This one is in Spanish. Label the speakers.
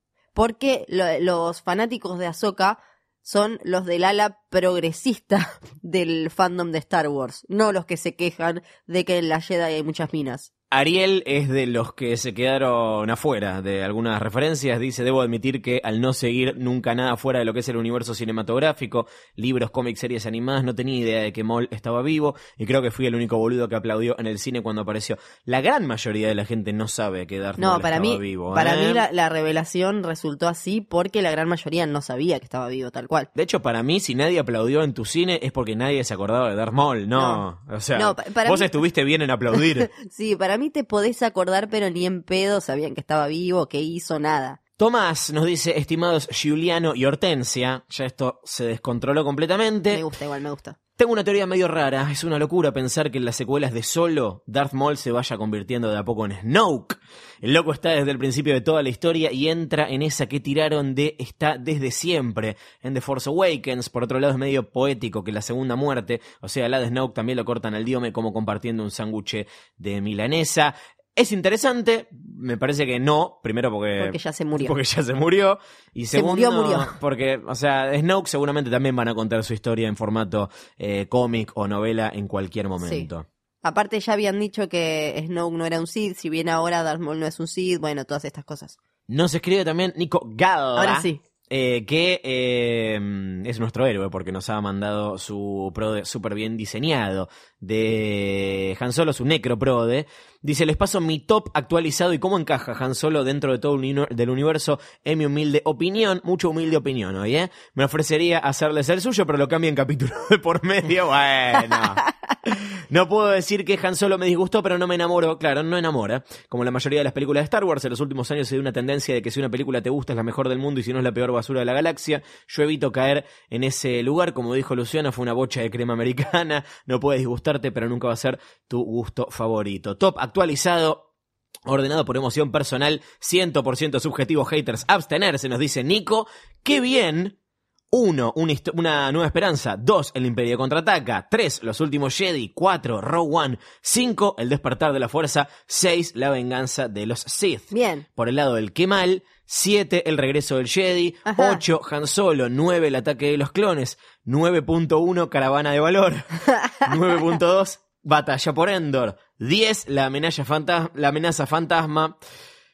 Speaker 1: Porque lo- los fanáticos de Ahsoka son los del ala progresista del fandom de Star Wars, no los que se quejan de que en la Jedi hay muchas minas.
Speaker 2: Ariel es de los que se quedaron afuera de algunas referencias. Dice, debo admitir que al no seguir nunca nada fuera de lo que es el universo cinematográfico, libros, cómics, series animadas, no tenía idea de que Maul estaba vivo y creo que fui el único boludo que aplaudió en el cine cuando apareció. La gran mayoría de la gente no sabe que Darth
Speaker 1: No,
Speaker 2: Maul
Speaker 1: para
Speaker 2: estaba
Speaker 1: mí,
Speaker 2: vivo.
Speaker 1: para
Speaker 2: ¿eh?
Speaker 1: mí la, la revelación resultó así porque la gran mayoría no sabía que estaba vivo tal cual.
Speaker 2: De hecho, para mí, si nadie aplaudió en tu cine es porque nadie se acordaba de Darth Maul. No, o sea,
Speaker 1: No, pa- para
Speaker 2: vos
Speaker 1: mí-
Speaker 2: estuviste bien en aplaudir.
Speaker 1: Sí, para mí te podés acordar, pero ni en pedo sabían que estaba vivo, que hizo nada.
Speaker 2: Tomás nos dice, estimados Giuliano y Hortensia, ya esto se descontroló completamente.
Speaker 1: Me gusta, igual me gusta.
Speaker 2: Tengo una teoría medio rara, es una locura pensar que en las secuelas de Solo, Darth Maul se vaya convirtiendo de a poco en Snoke. El loco está desde el principio de toda la historia y entra en esa que tiraron de está desde siempre, en The Force Awakens. Por otro lado es medio poético que la segunda muerte, o sea, la de Snoke también lo cortan al diome como compartiendo un sándwich de milanesa. Es interesante, me parece que no, primero porque...
Speaker 1: Porque ya se murió.
Speaker 2: Porque ya se murió. Y
Speaker 1: Se
Speaker 2: segundo,
Speaker 1: murió, murió.
Speaker 2: porque, o sea, Snoke seguramente también van a contar su historia en formato eh, cómic o novela en cualquier momento.
Speaker 1: Aparte ya habían dicho que Snoke no era un Sith, si bien ahora Darth Maul no es un Sith, bueno, todas estas cosas.
Speaker 2: Nos escribe también Nico Gala.
Speaker 1: Ahora sí.
Speaker 2: eh, que eh, es nuestro héroe porque nos ha mandado su prode súper bien diseñado de Han Solo, su necro prode. Dice, les paso mi top actualizado y cómo encaja Han Solo dentro de todo el uni- del universo en mi humilde opinión. Mucho humilde opinión hoy, ¿eh? Me ofrecería hacerles el suyo, pero lo cambio en capítulo de por medio. Bueno. No puedo decir que Han Solo me disgustó, pero no me enamoró. Claro, no enamora. Como la mayoría de las películas de Star Wars, en los últimos años se dio una tendencia de que si una película te gusta es la mejor del mundo y si no es la peor basura de la galaxia. Yo evito caer en ese lugar. Como dijo Luciana, fue una bocha de crema americana. No puede pero nunca va a ser tu gusto favorito. Top actualizado. Ordenado por emoción personal, 100% subjetivo, haters, abstenerse, nos dice Nico. ¡Qué bien! 1. Una nueva esperanza. 2. El Imperio contraataca. 3. Los últimos Jedi. 4. Rogue One. 5. El despertar de la fuerza. 6. La venganza de los Sith.
Speaker 1: Bien.
Speaker 2: Por el lado del Kemal. 7. El regreso del Jedi.
Speaker 1: Ajá.
Speaker 2: 8. Han Solo. 9. El ataque de los clones. 9.1. Caravana de valor. 9.2. Batalla por Endor. 10. La amenaza, fantasma, la amenaza fantasma.